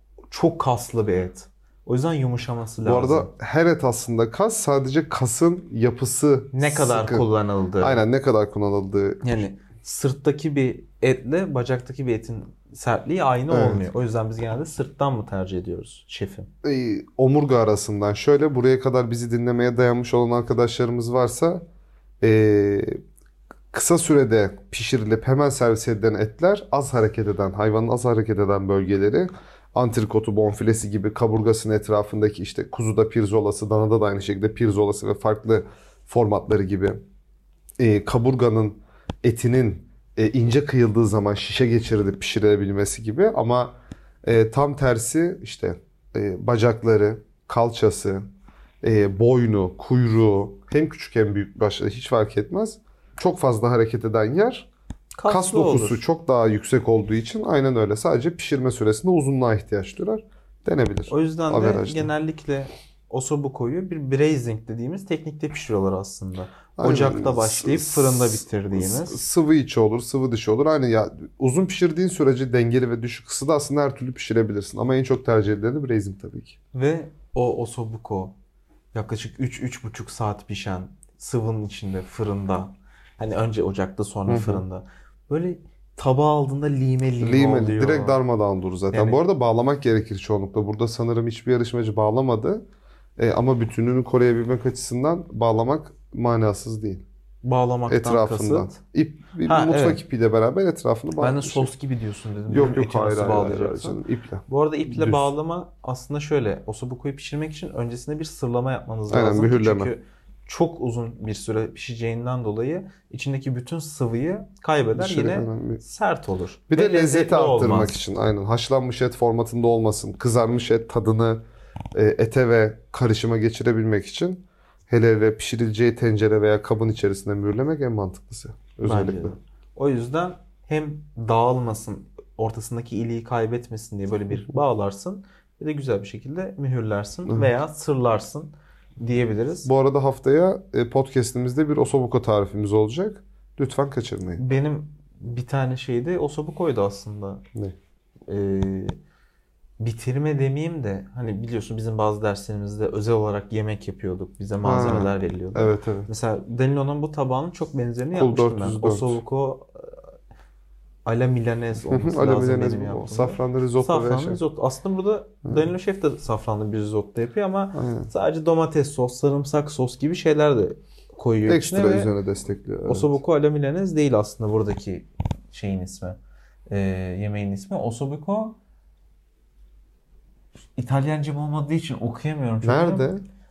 çok kaslı bir et. O yüzden yumuşaması Bu lazım. arada her et aslında kas sadece kasın yapısı ne kadar sıkı. kullanıldı. Aynen ne kadar kullanıldığı. Yani sırttaki bir etle bacaktaki bir etin sertliği aynı Evet. olmuyor. O yüzden biz genelde sırttan mı tercih ediyoruz şefim? Ee, omurga arasından şöyle buraya kadar bizi dinlemeye dayanmış olan arkadaşlarımız varsa ee, kısa sürede pişirilip hemen servis edilen etler az hareket eden hayvanın az hareket eden bölgeleri antrikotu, bonfilesi gibi kaburgasının etrafındaki işte kuzuda pirzolası, danada da aynı şekilde pirzolası ve farklı formatları gibi e, kaburganın etinin e, ince kıyıldığı zaman şişe geçirilip pişirilebilmesi gibi ama e, tam tersi işte e, bacakları, kalçası, e, boynu, kuyruğu hem küçük hem büyük başta hiç fark etmez. Çok fazla hareket eden yer Kaslı kas dokusu olur. çok daha yüksek olduğu için aynen öyle sadece pişirme süresinde uzunluğa ihtiyaç duyar. Denebilir. O yüzden de Averajda. genellikle osobukoyu bir braising dediğimiz teknikte pişiriyorlar aslında. Aynen. Ocakta başlayıp S- fırında s- s- bitirdiğimiz. Sıvı içi olur, sıvı dışı olur. Aynı ya uzun pişirdiğin sürece dengeli ve düşük ısıda aslında her türlü pişirebilirsin. Ama en çok tercih edileni braising tabii ki. Ve o osobuko yaklaşık 3-3,5 saat pişen sıvının içinde fırında. Hani önce ocakta sonra Hı hı. fırında. Böyle tabağa aldığında lime lime, Lime oluyor. direkt darmadağın durur zaten. Yani- Bu arada bağlamak gerekir çoğunlukla. Burada sanırım hiçbir yarışmacı bağlamadı. E, ama bütününü koruyabilmek açısından bağlamak manasız değil. Bağlamaktan Etrafından. kasıt. İp, bir Ha, mutfak evet. ipiyle beraber etrafını Ben de bağlamış. sos gibi diyorsun dedim. Yok Etin yok arası hayır hayır, hayır, hayır bağlayacaksın. canım iple. Bu arada iple Düz. bağlama aslında şöyle. Osobukoyu pişirmek için öncesinde bir sırlama yapmanız Aynen, lazım. mühürleme. Çünkü çok uzun bir süre pişeceğinden dolayı içindeki bütün sıvıyı kaybeder. Dışarı Yine önemli. sert olur. Bir Ve de lezzeti lezzetli arttırmak olmaz. için aynen haşlanmış et formatında olmasın. Kızarmış et tadını e, ete ve karışıma geçirebilmek için hele hele pişirileceği tencere veya kabın içerisinde mühürlemek en mantıklısı. Bence Özellikle. de. O yüzden hem dağılmasın, ortasındaki iliği kaybetmesin diye böyle bir bağlarsın. Bir de güzel bir şekilde mühürlersin Evet. veya sırlarsın diyebiliriz. Bu arada haftaya e, podcastimizde bir osobuko tarifimiz olacak. Lütfen kaçırmayın. Benim bir tane şeyde Osobuko'ydu aslında. Ne? Ee, bitirme demeyeyim de hani biliyorsun bizim bazı derslerimizde özel olarak yemek yapıyorduk. Bize malzemeler veriliyordu. Evet evet. Mesela Danilo'nun bu tabağının çok benzerini Kul yapmıştım ben. 404. Osobuko e, ala milanez olması Alo lazım Milanez benim bu. yaptığımda. Safranlı risotto ve Safranlı şey. risotto. Aslında burada Danilo Şef de safranlı bir risotto yapıyor ama Aynen. sadece domates sos, sarımsak sos gibi şeyler de koyuyor içine Ekstra ve üzerine destekliyor. evet. Osobuco alla milanese değil aslında buradaki şeyin ismi. Ee, yemeğin ismi. Osobuco İtalyancam olmadığı için okuyamıyorum. çok Nerede? iyi.